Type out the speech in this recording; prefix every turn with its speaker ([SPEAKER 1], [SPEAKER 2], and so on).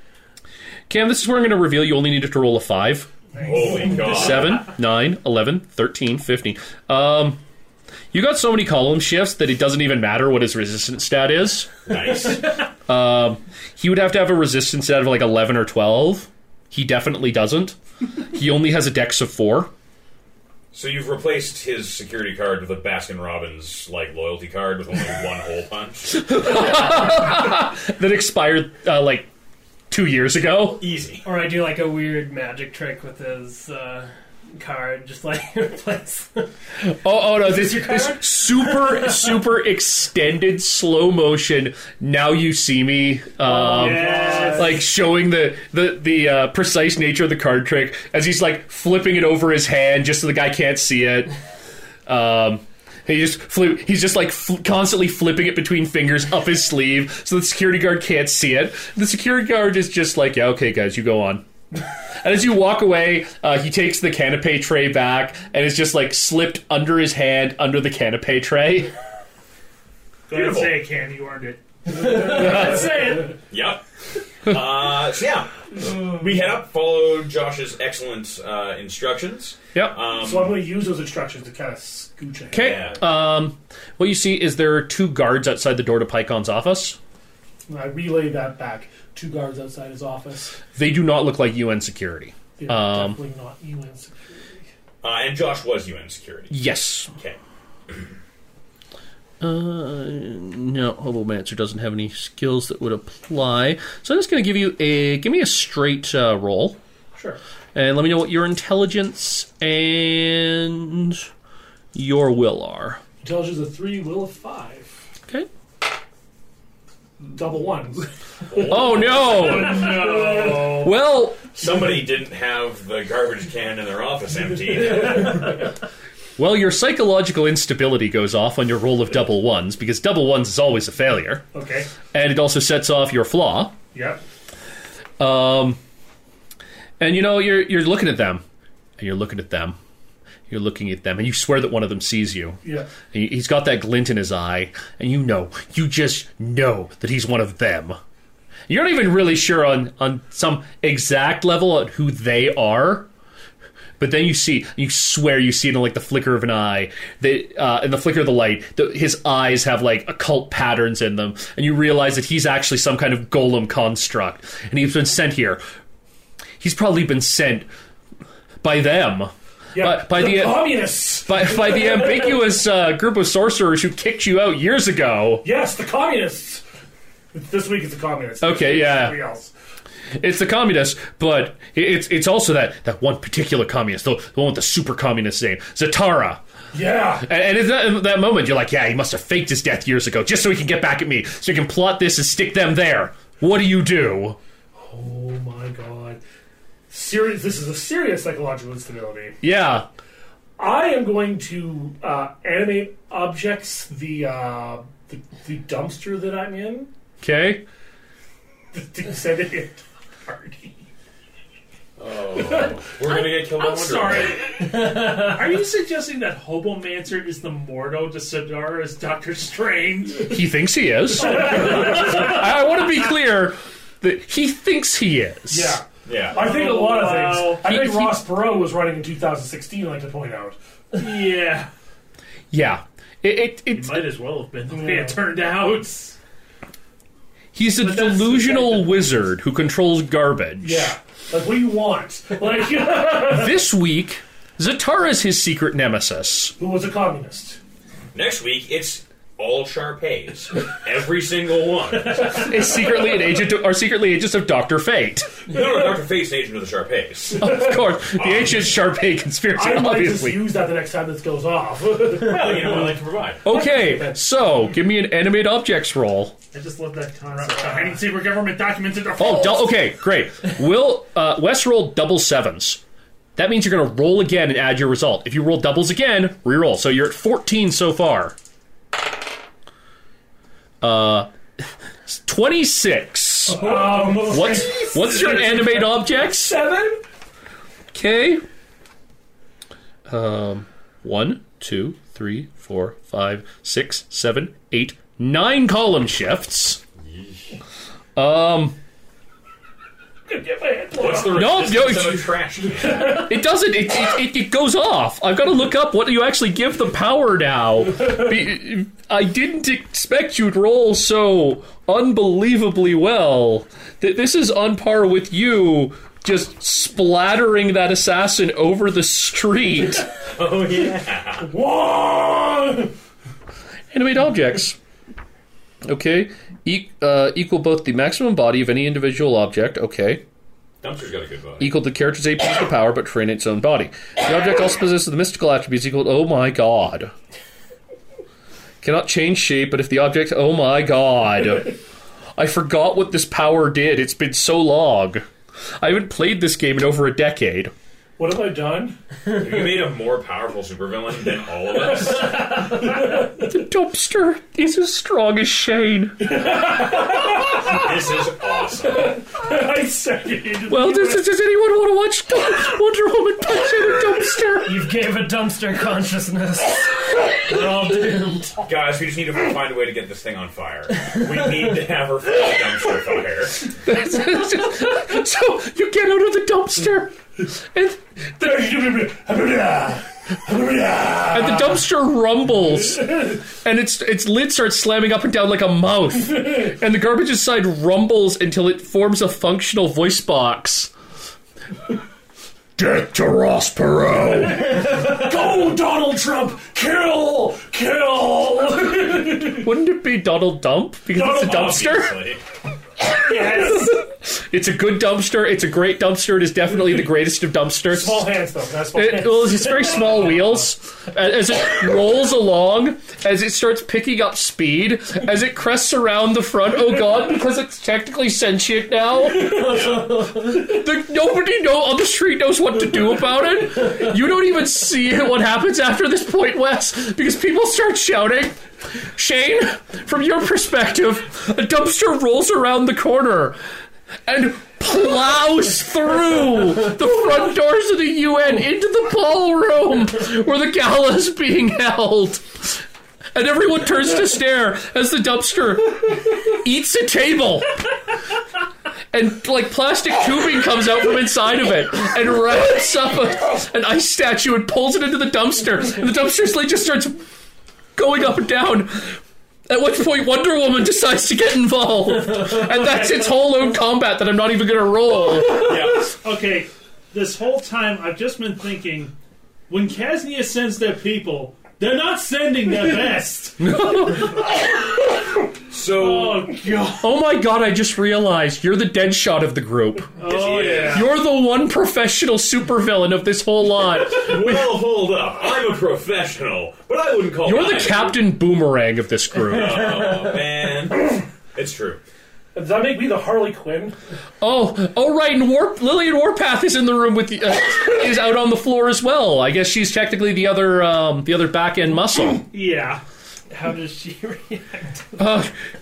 [SPEAKER 1] Cam, this is where I'm going to reveal you only needed to roll a 5,
[SPEAKER 2] Holy God!
[SPEAKER 1] 7, 9, 11, 13, 15. Um, you got so many column shifts that it doesn't even matter what his resistance stat is.
[SPEAKER 2] Nice.
[SPEAKER 1] he would have to have a resistance out of like 11 or 12 he definitely doesn't he only has a dex of four
[SPEAKER 2] So you've replaced his security card with a Baskin Robbins like loyalty card with only one hole punch.
[SPEAKER 1] that expired uh, like two years ago
[SPEAKER 2] Easy.
[SPEAKER 3] Or I do like a weird magic trick with his uh, card, just like replace.
[SPEAKER 1] oh, oh no this
[SPEAKER 3] your
[SPEAKER 1] this
[SPEAKER 3] card?
[SPEAKER 1] super super extended slow motion now you see me um,
[SPEAKER 4] yes.
[SPEAKER 1] like showing the the, the uh, precise nature of the card trick as he's like flipping it over his hand just so the guy can't see it um he just flew, he's just like fl- constantly flipping it between fingers up his sleeve so the security guard can't see it the security guard is just like yeah okay guys you go on and as you walk away uh, he takes the canape tray back and it's just like slipped under his hand under the canape tray
[SPEAKER 4] Go ahead and
[SPEAKER 2] Beautiful.
[SPEAKER 4] say it, Cam. You earned it.
[SPEAKER 2] Yep. Uh, so yeah, we head up, follow Josh's excellent uh, instructions.
[SPEAKER 1] yep
[SPEAKER 2] um,
[SPEAKER 5] So I'm going to use those instructions to kind of scooch ahead.
[SPEAKER 1] okay
[SPEAKER 2] Yeah.
[SPEAKER 1] um, what you see is there are two guards outside the door to pycon's office
[SPEAKER 5] And I relay that back. Two guards outside his office.
[SPEAKER 1] They do not look like UN security.
[SPEAKER 5] They're
[SPEAKER 2] Um,
[SPEAKER 5] definitely not UN security.
[SPEAKER 2] Uh, and Josh was UN security.
[SPEAKER 1] Yes.
[SPEAKER 2] Okay.
[SPEAKER 1] No, Hobomancer doesn't have any skills that would apply. So I'm just going to give you a give me a straight uh, roll,
[SPEAKER 5] Sure.
[SPEAKER 1] and let me know what your intelligence and your will are.
[SPEAKER 5] Intelligence of three, will of five.
[SPEAKER 1] Okay.
[SPEAKER 5] double ones.
[SPEAKER 1] Oh no!
[SPEAKER 4] No.
[SPEAKER 1] Well,
[SPEAKER 2] Somebody didn't have the garbage can in their office emptied.
[SPEAKER 1] well, your psychological instability goes off on your roll of double ones because double ones is always a failure,
[SPEAKER 5] Okay.
[SPEAKER 1] and it also sets off your flaw.
[SPEAKER 5] Yep.
[SPEAKER 1] And you know, you're you're looking at them, and you're looking at them, you're looking at them, and you swear that one of them sees you.
[SPEAKER 5] Yeah.
[SPEAKER 1] He- He's got that glint in his eye, and you know, you just know that he's one of them. You're not even really sure on, on some exact level on who they are, but then you see, you swear you see it in like the flicker of an eye, that uh, in the flicker of the light, the, his eyes have like occult patterns in them, and you realize that he's actually some kind of golem construct, and he's been sent here. He's probably been sent by them.
[SPEAKER 5] Yeah.
[SPEAKER 1] By, by
[SPEAKER 5] the
[SPEAKER 1] the
[SPEAKER 5] communists.
[SPEAKER 1] by, by the ambiguous uh, group of sorcerers who kicked you out years ago.
[SPEAKER 5] Yes, the communists. This week it's the communists. Next
[SPEAKER 1] Okay,
[SPEAKER 5] week it's
[SPEAKER 1] yeah.
[SPEAKER 5] Somebody else.
[SPEAKER 1] It's the communists, but it- it's it's also that, that one particular communist, the, the one with the super communist name, Zatara.
[SPEAKER 5] Yeah.
[SPEAKER 1] And, and in that, in that moment, you're like, yeah, he must have faked his death years ago just so he can get back at me, so he can plot this and stick them there. What do you do?
[SPEAKER 5] Oh my god. Serious. This is a serious psychological instability.
[SPEAKER 1] Yeah.
[SPEAKER 5] I am going to uh, animate objects. The, uh, the the dumpster that I'm in.
[SPEAKER 1] Okay.
[SPEAKER 5] to send it in to Hardy.
[SPEAKER 2] We're gonna get killed.
[SPEAKER 4] I'm
[SPEAKER 2] on Wonder
[SPEAKER 4] sorry.
[SPEAKER 2] Woman.
[SPEAKER 4] Are you suggesting that Hobomancer is the Mordo to Sidara's Doctor Strange?
[SPEAKER 1] He thinks he is. I, want to be clear that he thinks he is.
[SPEAKER 5] Yeah.
[SPEAKER 2] Yeah.
[SPEAKER 5] I think a lot of
[SPEAKER 4] Wow.
[SPEAKER 5] things. I
[SPEAKER 1] He-
[SPEAKER 5] think
[SPEAKER 1] he-
[SPEAKER 5] Ross Perot was running in 2016, I like to point out.
[SPEAKER 4] yeah.
[SPEAKER 1] Yeah. It, it,
[SPEAKER 4] It
[SPEAKER 1] it's
[SPEAKER 4] might as well have been the way it turned out.
[SPEAKER 1] He's a
[SPEAKER 4] that's the
[SPEAKER 1] delusional
[SPEAKER 4] fact that-
[SPEAKER 1] wizard who controls garbage.
[SPEAKER 5] Yeah. Like, what do you want? Like,
[SPEAKER 1] This week, Zatara's his secret nemesis.
[SPEAKER 5] who was a communist?
[SPEAKER 2] Next week it's all Sharpays. Every single one. No,
[SPEAKER 1] Is secretly an agent or secretly agents of Doctor Fate.
[SPEAKER 2] no, Doctor Fate's an agent of the Sharpays.
[SPEAKER 1] Of course, the ancient Sharpay conspiracy,
[SPEAKER 5] I might just
[SPEAKER 1] obviously.
[SPEAKER 5] use that the next time this goes off.
[SPEAKER 2] Well, you know what I like to provide.
[SPEAKER 1] Oh, Okay, so give me an animate objects roll.
[SPEAKER 4] I just love that concept. Hiding secret government documents in their
[SPEAKER 1] Oh, dou- okay, great. Will uh, Wes roll double sevens? That means you're going to roll again and add your result. If you roll doubles again, re-roll. So you're at 14 so far. Uh, 26.
[SPEAKER 5] um,
[SPEAKER 1] What's what's your animate objects?
[SPEAKER 5] Seven?
[SPEAKER 1] Okay. Um, one, two, three, four, five, six, seven, eight, nine column shifts.
[SPEAKER 2] What's the
[SPEAKER 1] No,
[SPEAKER 2] resistance
[SPEAKER 1] no,
[SPEAKER 2] of a trash can?
[SPEAKER 1] It doesn't. It, it, it, it goes off. I've got to look up what you actually give the power now. Be- I didn't expect you'd roll so unbelievably well. Th- This is on par with you just splattering that assassin over the street.
[SPEAKER 2] Oh yeah.
[SPEAKER 5] One!
[SPEAKER 1] animate objects. Okay, e- uh, equal both the maximum body of any individual object. Okay,
[SPEAKER 2] Dumpster's got a good body.
[SPEAKER 1] equal the character's AP to power, but train its own body. The object also possesses the mystical attributes equal. Oh my god! Cannot change shape, but if the object. Oh my god! I forgot what this power did. It's been so long. I haven't played this game in over a decade.
[SPEAKER 5] What have I done?
[SPEAKER 2] You made a more powerful supervillain than all of us.
[SPEAKER 1] Dumpster is as strong as Shane.
[SPEAKER 2] This is awesome.
[SPEAKER 5] I said it into
[SPEAKER 1] Well, does, does anyone want to watch Dum- Wonder Woman punch in a dumpster?
[SPEAKER 3] You gave a dumpster consciousness. We're all doomed.
[SPEAKER 2] Guys, we just need to find a way to get this thing on fire. We need to have her fall dumpster fire.
[SPEAKER 1] so you get out of the dumpster, and and the dumpster rumbles, and its its lid starts slamming up and down like a mouth, and the garbage inside rumbles until it forms a functional voice box. Get to Ross Perot.
[SPEAKER 5] Go, Oh, Donald Trump! Kill! Kill!
[SPEAKER 1] Wouldn't it be Donald Dump because it's a dumpster?
[SPEAKER 2] Obviously.
[SPEAKER 5] yes!
[SPEAKER 1] It's a good dumpster. It's a great dumpster. It is definitely the greatest of dumpsters.
[SPEAKER 5] Small hands, though. That's small
[SPEAKER 1] It,
[SPEAKER 5] hands.
[SPEAKER 1] well, it's very small wheels. A- As it rolls along, as it starts picking up speed, as it crests around the front, oh god, because it's technically sentient now. The, nobody know on the street knows what to do about it. You don't even see what happens after this point, Wes, because people start shouting. Shane, from your perspective, a dumpster rolls around the corner and plows through the front doors of the UN into the ballroom where the gala is being held. And everyone turns to stare as the dumpster eats a table. And like plastic tubing comes out from inside of it and wraps up a, an ice statue and pulls it into the dumpster. And the dumpster slowly just starts going up and down. At which point, Wonder Woman decides to get involved, and that's its whole own combat that I'm not even going to roll.
[SPEAKER 2] Yeah.
[SPEAKER 4] Okay, this whole time I've just been thinking when Casnia sends their people, they're not sending their best.
[SPEAKER 2] So
[SPEAKER 4] oh, God.
[SPEAKER 1] Oh my god! I just realized you're the dead shot of the group.
[SPEAKER 4] Oh, yeah.
[SPEAKER 1] You're the one professional supervillain of this whole lot.
[SPEAKER 2] well, hold up. I'm a professional, but I wouldn't call.
[SPEAKER 1] You're the
[SPEAKER 2] mine-
[SPEAKER 1] Captain Boomerang of this group.
[SPEAKER 2] Oh man, it's true.
[SPEAKER 5] Does that make me the Harley Quinn?
[SPEAKER 1] Oh, oh right, and Warp Lillian Warpath is in the room with the uh, is out on the floor as well. I guess she's technically the other um, the other back end muscle.
[SPEAKER 4] Yeah.
[SPEAKER 3] How does she react?
[SPEAKER 1] Uh,